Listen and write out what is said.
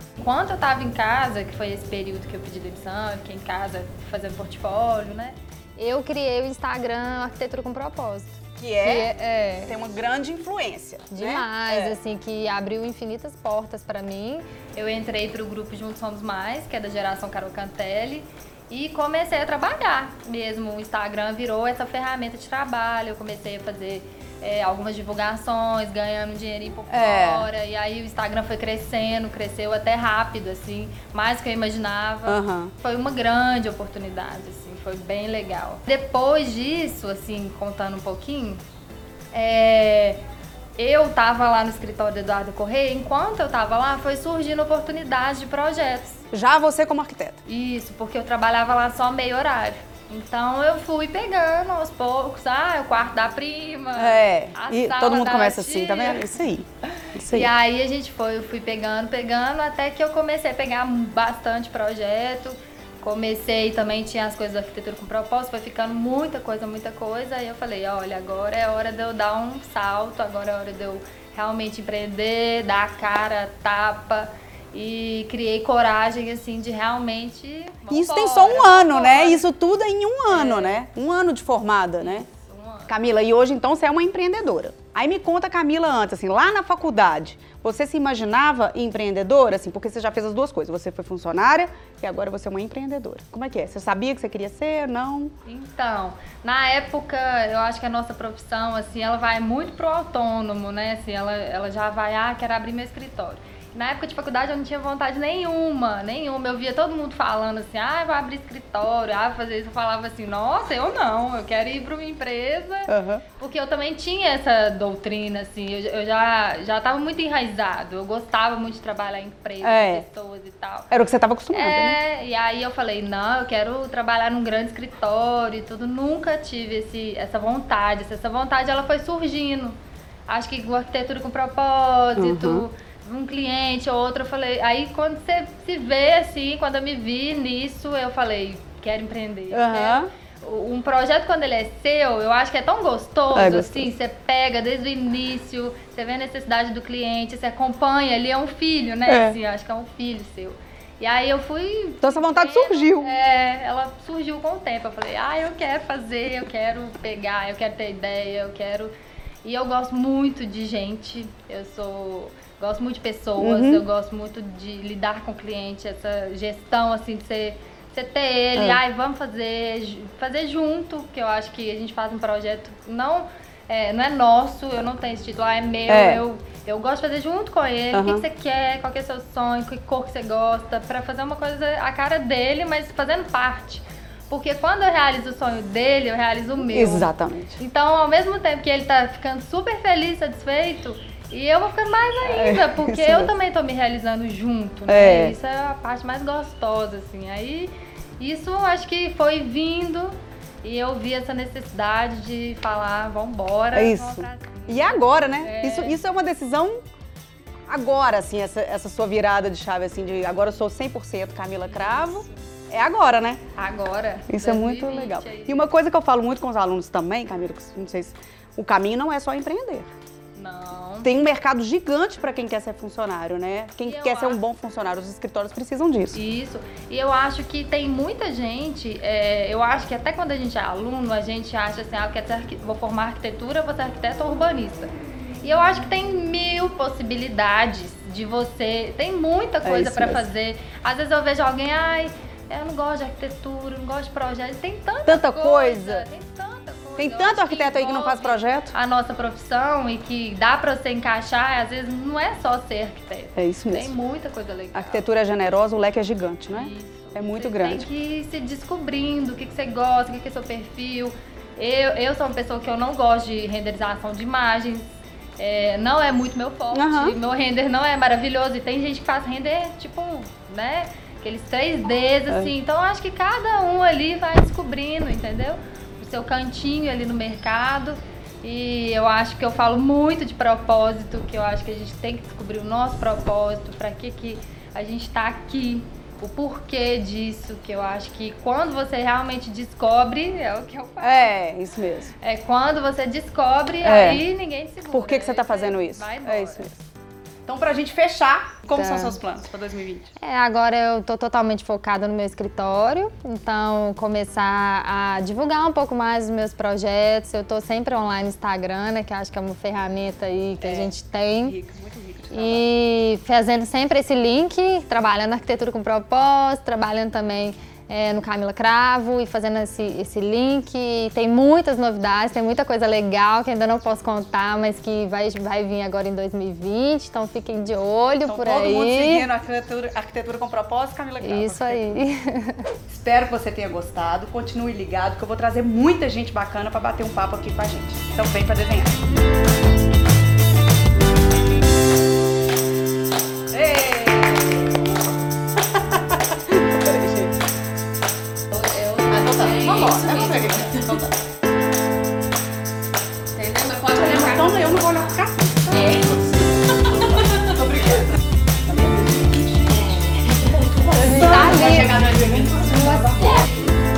Enquanto eu estava em casa, que foi esse período que eu pedi demissão, eu fiquei em casa fazendo portfólio, né? Eu criei o Instagram Arquitetura com Propósito que é, que é, é, tem uma grande influência. Né? Demais, né? assim, que abriu infinitas portas para mim. Eu entrei para o grupo Juntos Somos Mais, que é da geração Carol Cantelli, e comecei a trabalhar mesmo. O Instagram virou essa ferramenta de trabalho. Eu comecei a fazer é, algumas divulgações, ganhando dinheirinho por é. fora. E aí o Instagram foi crescendo, cresceu até rápido, assim, mais do que eu imaginava. Uhum. Foi uma grande oportunidade, assim foi bem legal. Depois disso, assim, contando um pouquinho, é, eu tava lá no escritório do Eduardo Correia, enquanto eu tava lá, foi surgindo oportunidades de projetos. Já você como arquiteta? Isso, porque eu trabalhava lá só meio horário. Então eu fui pegando aos poucos, ah, o quarto da prima. É. e todo mundo começa tia. assim, tá vendo? Isso aí. Isso aí. E aí a gente foi, eu fui pegando, pegando, até que eu comecei a pegar bastante projeto. Comecei também, tinha as coisas da arquitetura com propósito, foi ficando muita coisa, muita coisa. Aí eu falei, olha, agora é hora de eu dar um salto, agora é hora de eu realmente empreender, dar a cara, tapa e criei coragem, assim, de realmente. Isso tem só um ano, né? Isso tudo é em um ano, é. né? Um ano de formada, né? Camila, e hoje então você é uma empreendedora. Aí me conta, Camila, antes, assim, lá na faculdade, você se imaginava empreendedora, assim, porque você já fez as duas coisas. Você foi funcionária e agora você é uma empreendedora. Como é que é? Você sabia que você queria ser? Não? Então, na época, eu acho que a nossa profissão, assim, ela vai muito pro autônomo, né? Assim, ela, ela já vai, ah, quero abrir meu escritório. Na época de faculdade eu não tinha vontade nenhuma, nenhuma. Eu via todo mundo falando assim, ah, vou abrir escritório, ah, vou fazer isso. Eu falava assim, nossa, eu não, eu quero ir para uma empresa. Uhum. Porque eu também tinha essa doutrina, assim, eu, eu já já estava muito enraizado. Eu gostava muito de trabalhar em empresas, é. pessoas e tal. Era o que você estava acostumada, é, né? E aí eu falei, não, eu quero trabalhar num grande escritório e tudo. Nunca tive esse, essa vontade. Essa vontade, ela foi surgindo. Acho que com arquitetura com propósito... Uhum um cliente ou outro, eu falei. Aí quando você se vê assim, quando eu me vi nisso, eu falei, quero empreender. Uhum. Um projeto, quando ele é seu, eu acho que é tão gostoso, é gostoso. assim, você pega desde o início, você vê a necessidade do cliente, você acompanha, ele é um filho, né? É. Assim, acho que é um filho seu. E aí eu fui. Então essa vontade surgiu. É, ela surgiu com o tempo. Eu falei, ah, eu quero fazer, eu quero pegar, eu quero ter ideia, eu quero. E eu gosto muito de gente. Eu sou Gosto muito de pessoas, uhum. eu gosto muito de lidar com o cliente, essa gestão, assim, de você, você ter ele, é. ai, vamos fazer, fazer junto, que eu acho que a gente faz um projeto, não é, não é nosso, eu não tenho esse título, ah, é meu, é. Eu, eu gosto de fazer junto com ele, uhum. o que, que, você quer, qual que é o seu sonho, que cor que você gosta, para fazer uma coisa a cara dele, mas fazendo parte. Porque quando eu realizo o sonho dele, eu realizo o meu. Exatamente. Então, ao mesmo tempo que ele tá ficando super feliz, satisfeito, e eu vou ficando mais ainda, é, porque eu também tô me realizando junto, né? É. Isso é a parte mais gostosa, assim. Aí, isso acho que foi vindo e eu vi essa necessidade de falar, vambora. É isso. E é agora, né? É. Isso, isso é uma decisão agora, assim, essa, essa sua virada de chave, assim, de agora eu sou 100% Camila Cravo. É agora, né? Agora. Isso 2020, é muito legal. Aí. E uma coisa que eu falo muito com os alunos também, Camila, não sei se o caminho não é só empreender. Não. Tem um mercado gigante para quem quer ser funcionário, né? Quem quer acho... ser um bom funcionário, os escritórios precisam disso. Isso. E eu acho que tem muita gente, é, eu acho que até quando a gente é aluno, a gente acha assim, ah, eu quero ser, vou formar arquitetura, vou ser arquiteto ou urbanista. E eu acho que tem mil possibilidades de você, tem muita é coisa é para fazer. Às vezes eu vejo alguém, ai, eu não gosto de arquitetura, não gosto de projetos. Tem tanta, tanta coisa, coisa. Tem tanta tem tanto arquiteto aí que não faz projeto. A nossa profissão e que dá para você encaixar, às vezes não é só ser arquiteto. É isso mesmo. Tem muita coisa legal. A arquitetura é generosa, o leque é gigante, né? Isso. É muito você grande. Tem que ir se descobrindo o que, que você gosta, o que, que é seu perfil. Eu, eu sou uma pessoa que eu não gosto de renderização de imagens. É, não é muito meu forte. Uhum. Meu render não é maravilhoso. E tem gente que faz render, tipo, né? Aqueles 3Ds, é. assim. É. Então acho que cada um ali vai descobrindo, entendeu? Seu cantinho ali no mercado. E eu acho que eu falo muito de propósito, que eu acho que a gente tem que descobrir o nosso propósito, para que, que a gente está aqui, o porquê disso, que eu acho que quando você realmente descobre, é o que eu falo. É, isso mesmo. É quando você descobre, é. aí ninguém segura. Por que, que você está fazendo isso? É isso mesmo. Então, para a gente fechar, como tá. são seus planos para 2020? É, agora eu estou totalmente focada no meu escritório, então começar a divulgar um pouco mais os meus projetos. Eu estou sempre online no Instagram, né, que acho que é uma ferramenta aí que é, a gente tem. Rica, muito rica de E fazendo sempre esse link, trabalhando arquitetura com propósito, trabalhando também é, no Camila Cravo e fazendo esse, esse link. Tem muitas novidades, tem muita coisa legal que ainda não posso contar, mas que vai, vai vir agora em 2020. Então fiquem de olho então, por todo aí. Todo mundo seguindo arquitetura, arquitetura com propósito, Camila Cravo. Isso aí. Espero que você tenha gostado. Continue ligado que eu vou trazer muita gente bacana para bater um papo aqui com a gente. Então vem para desenhar. Então tá. Entendeu? Você pode. Eu não vou lá pra ali.